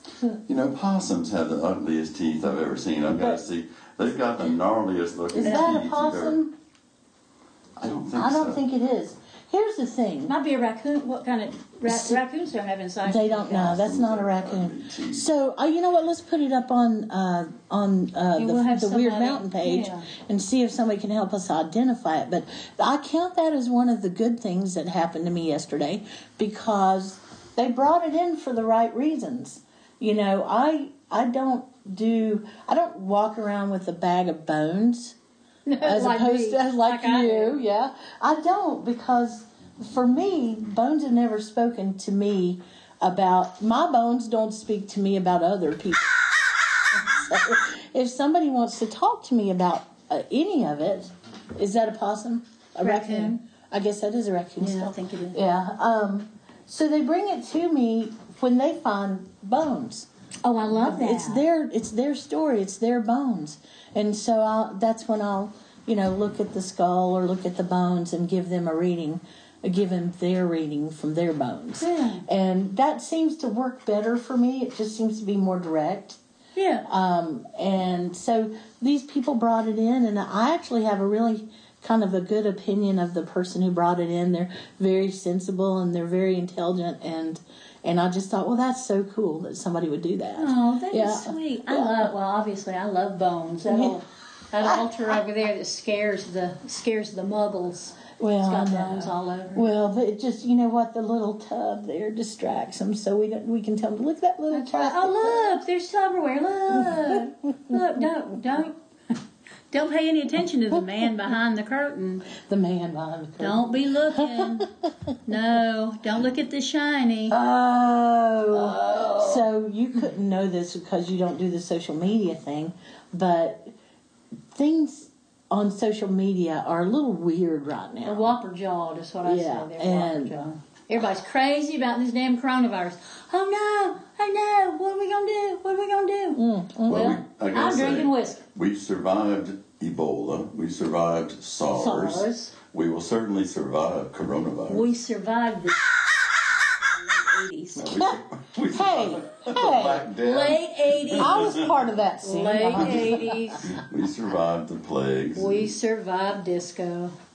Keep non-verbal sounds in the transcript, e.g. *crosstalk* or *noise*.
You know, possums have the ugliest teeth I've ever seen. I've got to see. They've got the gnarliest looking Is teeth. that a you've possum? ever- I don't think I don't so. think it is. Here's the thing. Might be a raccoon. What kind of ra- raccoons don't have inside? They don't know. That's not a raccoon. So uh, you know what? Let's put it up on uh, on uh, And we'll have the, the Weird somebody- Mountain page yeah. and see if somebody can help us identify it. But I count that as one of the good things that happened to me yesterday because they brought it in for the right reasons. You know, I I don't do I don't walk around with a bag of bones *laughs* as Like opposed me. to like, Like I you, do. yeah. I don't because for me, bones have never spoken to me about my bones don't speak to me about other people. *laughs* so if somebody wants to talk to me about uh, any of it, is that a possum? A raccoon? Raccoon. I guess that is a raccoon. Yeah, I skull. think it is. Yeah. Um, so they bring it to me when they find bones Oh, I love that. it's their it's their story it's their bones and so I'll, that's when i'll you know look at the skull or look at the bones and give them a reading give them their reading from their bones Yeah. and that seems to work better for me it just seems to be more direct Yeah. um, and so these people brought it in, and I actually have a really kind of a good opinion of the person who brought it in. They're very sensible and they're very intelligent, and and I just thought, well, that's so cool that somebody would do that. Oh, that is sweet. I love. Well, obviously, I love bones. That old, that altar over there that scares the scares the muggles. Well, it's got I know. bones all over. Well, but it just you know what the little tub there distracts them, so we don't we can tell them look at that little That's tub. right. Oh, look! There's silverware. Look, look! Don't don't don't pay any attention to the man behind the curtain. the man behind the curtain. Don't be looking. No, don't look at the shiny. Oh. So you couldn't know this because you don't do the social media thing, but things on social media are a little weird right They're now. whopper jawed is what I Yeah, say. They're and- whopper jawed. Everybody's crazy about this damn coronavirus. Oh no! Oh no! What are we gonna do? What are we gonna do? Well, Well, we, I gotta I'm say, drinking whiskey. We've survived Ebola. We survived SARS. SARS. We will certainly survive coronavirus. We survived this. Eighties, No, *laughs* *laughs* we, we Hey, survived the hey, Black Death. late eighties, I was part of that scene. late eighties. We survived the plagues. We survived disco.